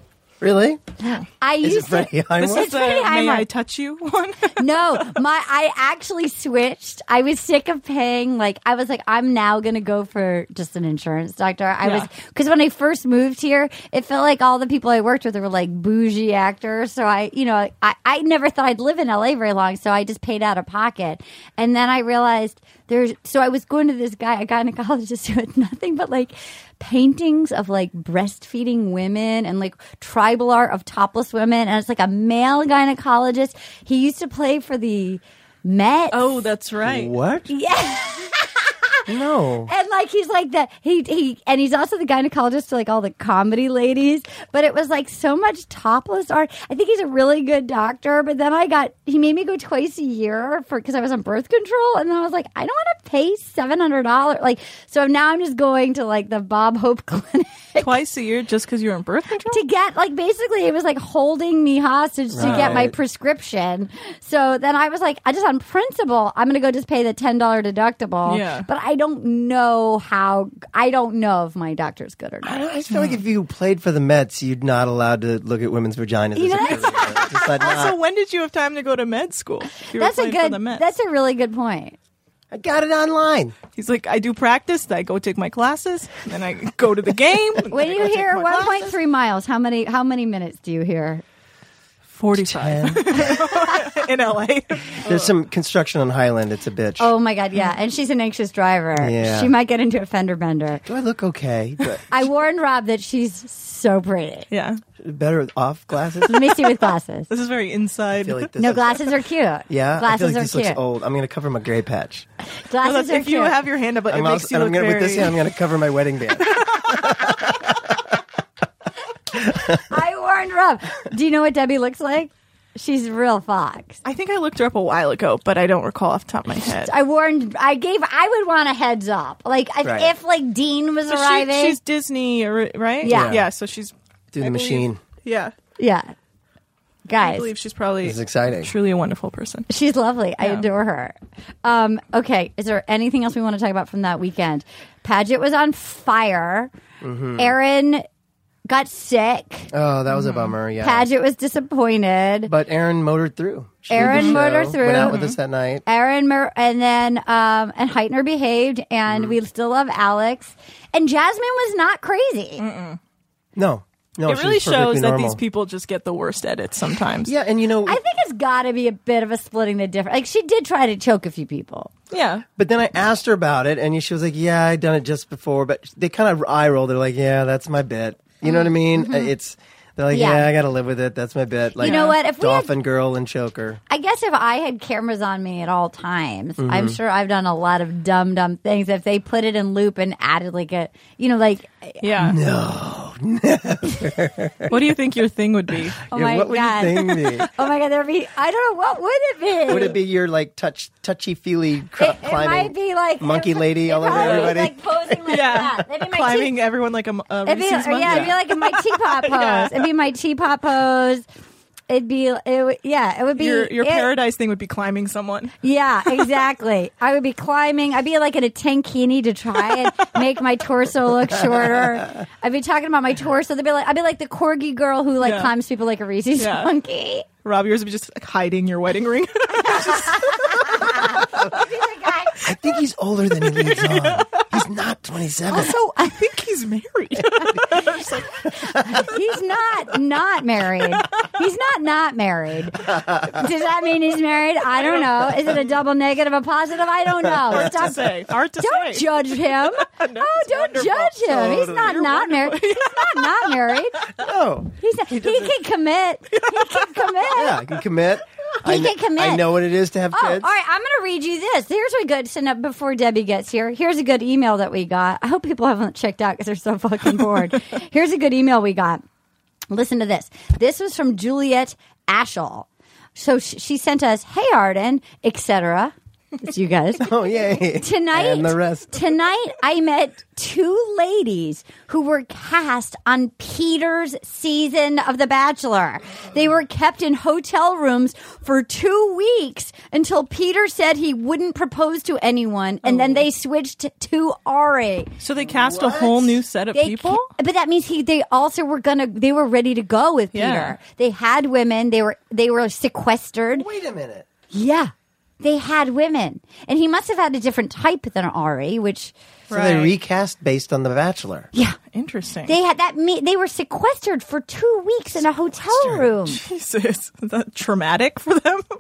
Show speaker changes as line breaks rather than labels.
really?
I
Is it
used
Freddie
to,
Highmore? This is
It's
the
Freddie
May
Highmore.
I
touch you one?
no, my I actually switched. I was sick of paying. Like I was like, I'm now gonna go for just an insurance doctor. I
Yeah.
was because when I first moved here, it felt like all the people I worked with were like bougie actors. So I, you know, I, I never thought I'd live in LA very long. So I just paid out of pocket, and then I realized there's. So I was going to this guy, a gynecologist who had nothing but like paintings of like breastfeeding women and like tribal art of topless women, and it's like a male gynecologist. He used to play for the Met.
Oh, that's right.
What?
Yeah.
No.
And like he's like the he he and he's also the gynecologist to like all the comedy ladies. But it was like so much topless art. I think he's a really good doctor. But then I got he made me go twice a year for because I was on birth control, and then I was like, I don't want to pay seven hundred dollars. Like so now I'm just going to like the Bob Hope clinic
twice a year just because you're in birth control
to get like basically it was like holding me hostage to get my
Right.
prescription. So then I was like, I just on principle, I'm gonna go just pay the ten dollar deductible.
Yeah.
But I don't know how. I don't know if my doctor's good or not.
I just feel like if you played for the Mets, you're not allowed to look at women's vaginas.
You know,
It's
that's-
like- it's like,
also
nah.
when did you have time to go to med school If you were
that's a
playing for
good.
the Mets.
That's a really good point.
I got it online
he's like i do practice then i go take my classes and then i go to the game and
When
then
you
I go take
hear
my
one
class.
point three miles, how many how many minutes do you hear?
45 in la
There's some construction on Highland. It's a bitch.
Oh my god, yeah. And she's an anxious driver.
Yeah.
She might get into a fender bender.
Do I look okay? But
I warned Rob that she's so pretty.
Yeah.
better with off glasses.
Missy with glasses.
this is very inside
feel like this
no,
is-
glasses are cute.
Yeah, I feel
glasses
like this
are
looks
cute.
old. I'm going to cover my gray patch.
Well,
Glasses
that's-
are
if you
cute.
have your hand up it
I'm
makes
also-
you
and
look
I'm gonna-
very
with this hand. I'm going to cover my wedding band.
I warned Rob. Do you know what Debbie looks like? She's a real fox.
i think i looked her up a while ago but i don't recall off the top of my head
I warned. I gave. I would want a heads up. Like if,
Right.
if like Dean was
So she-
arriving.
she's disney or- right
Yeah. Yeah.
yeah so she's
Through
I
the
believe-
machine.
yeah
yeah,
i
guys,
believe she's probably
This is exciting.
truly a wonderful person
she's lovely. I
Yeah.
adore her. Um, okay, is there anything else we want to talk about from that weekend? Paget was on fire.
Mm-hmm.
Mhm.
Aaron got sick.
Oh, that was
Mm.
a bummer. Yeah.
Paget was disappointed.
But Aaron motored through. She did the
Aaron
show,
motored through.
Went out with us that night.
Aaron Mer- and then um, and Heitner behaved,
Mm.
and we still love Alex. And Jasmine was not crazy.
No. No,
it
she's
really shows
perfectly
that
normal.
these people just get the worst edits sometimes.
Yeah, and you know,
I think it's got to be a bit of a splitting the difference. Like she did try to choke a few people.
Yeah.
But then I asked her about it, and she was like, "Yeah, I done it just before." But they kind of eye roll. They're like, "Yeah, that's my bit." You know what I mean?
Mhm.
It's they're like,
Yeah.
yeah. I got to live with it. That's my bit." Like,
know what? If we had-
dolphin girl and choker.
I guess if I had cameras on me at all times,
Mhm.
I'm sure I've done a lot of dumb, dumb things. If they put it in loop and added like a, you know, like
yeah,
Oh
no,
what do you think your thing would be?
Oh my
what would your
god!
thing be?
oh my god! There'd be I don't know what would it be.
Would it be your like touch touchy feely cr-
It, it
climbing
might be like
monkey lady all over
probably be
everybody?
like posing like that. That'd be my
Climbing
cheek-
everyone like a, m- a
It'd be,
Reese's
yeah, it'd be like in my teapot pose.
Yeah.
It'd be my teapot pose. It'd be, it, would- yeah, it would be
your your
it-
paradise thing would be climbing someone.
Yeah, exactly. I would be climbing. I'd be like in a tankini to try and make my torso look shorter. I'd be talking about my torso. They'd be like, I'd be like the corgi girl who like
Yeah.
climbs people like a Reese's
Yeah.
monkey.
Rob, yours would be just like, hiding your wedding ring.
I think he's older than he leads on. He's not twenty seven.
also, I think he's married.
He's not not married. He's not not married. Does that mean he's married? I don't know. Is it a double negative, a positive? I don't know.
Hard to
Stop-
say. Hard to
don't
say.
judge him. oh, don't judge him. He's
Totally.
not
You're
not married. He's not not married.
No.
He's not, he, can commit. He can commit.
Oh, Yeah, I can commit.
He
I kn-
can commit.
I know what it is to have
Oh, all
kids.
right. I'm going to read you this. Here's a good send up before Debbie gets here. Here's a good email that we got. I hope people haven't checked out because they're so fucking bored. Here's a good email we got. Listen to this. This was from Juliet Ashall. So sh- she sent us, "Hey Arden, etc." It's you guys.
Oh yay!
Tonight,
and the rest.
tonight I met two ladies who were cast on Peter's season of The Bachelor. They were kept in hotel rooms for two weeks until Peter said he wouldn't propose to anyone, and
Oh.
then they switched to Ari.
So they cast a whole new set of
They
people.
ca- but that means he. They also were gonna. They were ready to go with
Yeah.
Peter. They had women. They were. They were sequestered.
Wait a minute.
Yeah. They had women. And he must have had a different type than Ari, which
So they recast based on The Bachelor.
Yeah.
Interesting.
They had that me- they were sequestered for 2 weeks in a hotel room.
Jesus, is that traumatic for them?